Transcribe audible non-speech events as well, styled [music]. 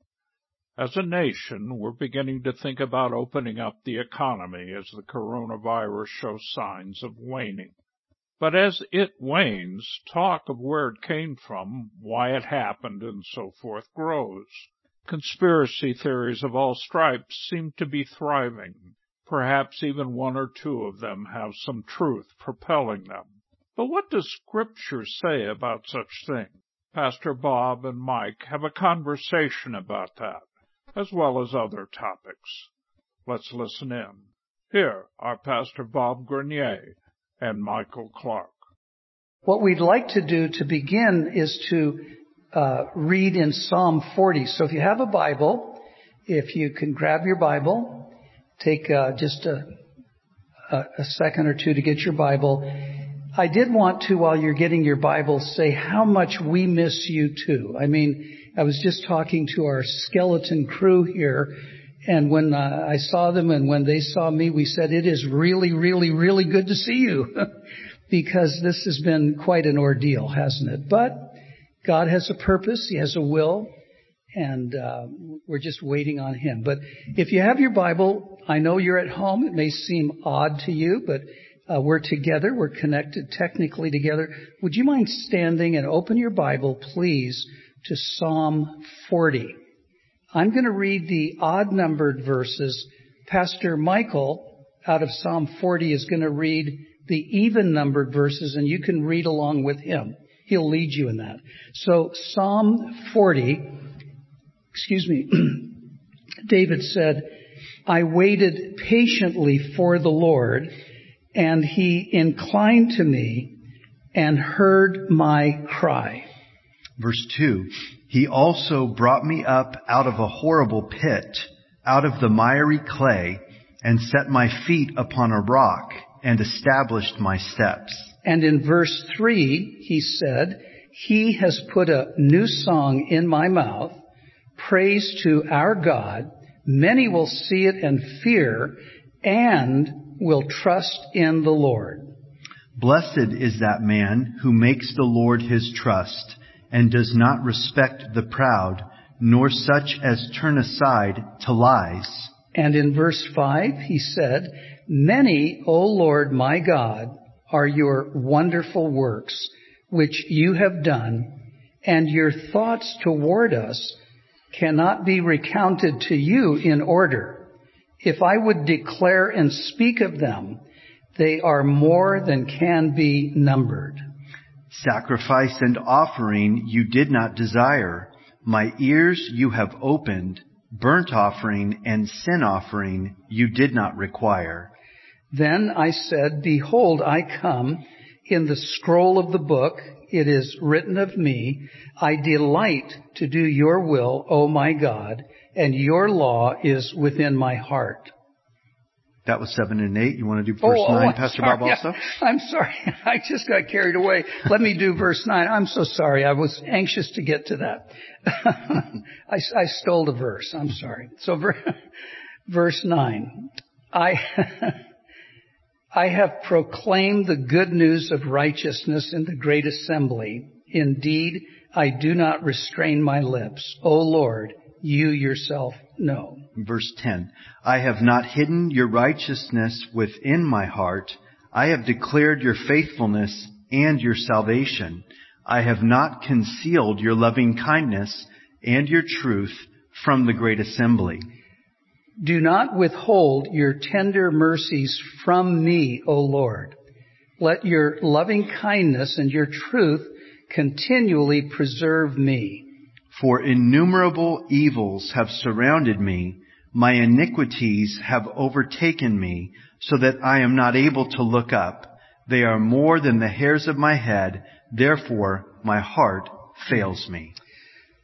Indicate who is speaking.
Speaker 1: As a nation, we're beginning to think about opening up the economy as the coronavirus shows signs of waning. But as it wanes, talk of where it came from, why it happened, and so forth grows. Conspiracy theories of all stripes seem to be thriving. Perhaps even one or two of them have some truth propelling them. But what does Scripture say about such things? Pastor Bob and Mike have a conversation about that, as well as other topics. Let's listen in. Here are Pastor Bob Grenier and Michael Clark.
Speaker 2: What we'd like to do to begin is to uh, read in Psalm 40. So if you have a Bible, if you can grab your Bible, take uh, just a, a, second or two to get your Bible. I did want to, while you're getting your Bible, say how much we miss you too. I mean, I was just talking to our skeleton crew here, and when uh, I saw them and when they saw me, we said, it is really, really, really good to see you. [laughs] because this has been quite an ordeal, hasn't it? But God has a purpose. He has a will. And uh, we're just waiting on Him. But if you have your Bible, I know you're at home. It may seem odd to you, but uh, we're together. We're connected technically together. Would you mind standing and open your Bible, please, to Psalm 40? I'm going to read the odd numbered verses. Pastor Michael out of Psalm 40 is going to read the even numbered verses and you can read along with him. He'll lead you in that. So Psalm 40, excuse me, [clears throat] David said, I waited patiently for the Lord and he inclined to me and heard my cry.
Speaker 3: Verse 2 He also brought me up out of a horrible pit, out of the miry clay, and set my feet upon a rock, and established my steps.
Speaker 2: And in verse 3, he said, He has put a new song in my mouth, praise to our God. Many will see it and fear, and will trust in the Lord.
Speaker 3: Blessed is that man who makes the Lord his trust and does not respect the proud, nor such as turn aside to lies.
Speaker 2: And in verse 5, he said, Many, O Lord my God, are your wonderful works, which you have done, and your thoughts toward us cannot be recounted to you in order. If I would declare and speak of them, they are more than can be numbered.
Speaker 3: Sacrifice and offering you did not desire. My ears you have opened. Burnt offering and sin offering you did not require.
Speaker 2: Then I said, Behold, I come. In the scroll of the book it is written of me, I delight to do your will, O my God, and your law is within my heart.
Speaker 3: That was seven and eight. You want to do oh, verse
Speaker 2: oh,
Speaker 3: nine,
Speaker 2: oh,
Speaker 3: Pastor
Speaker 2: sorry.
Speaker 3: Bob also?
Speaker 2: Yeah, [laughs] I'm sorry. [laughs] I just got carried away. Let me do verse nine. I'm so sorry. I was anxious to get to that. [laughs] I, I, stole the verse. I'm sorry. So ver- verse nine. I, I have proclaimed the good news of righteousness in the great assembly. Indeed, I do not restrain my lips. O Lord, you yourself know.
Speaker 3: Verse 10. I have not hidden your righteousness within my heart. I have declared your faithfulness and your salvation. I have not concealed your loving kindness and your truth from the great assembly.
Speaker 2: Do not withhold your tender mercies from me, O Lord. Let your loving kindness and your truth continually preserve me.
Speaker 3: For innumerable evils have surrounded me. My iniquities have overtaken me so that I am not able to look up. They are more than the hairs of my head. Therefore, my heart fails me.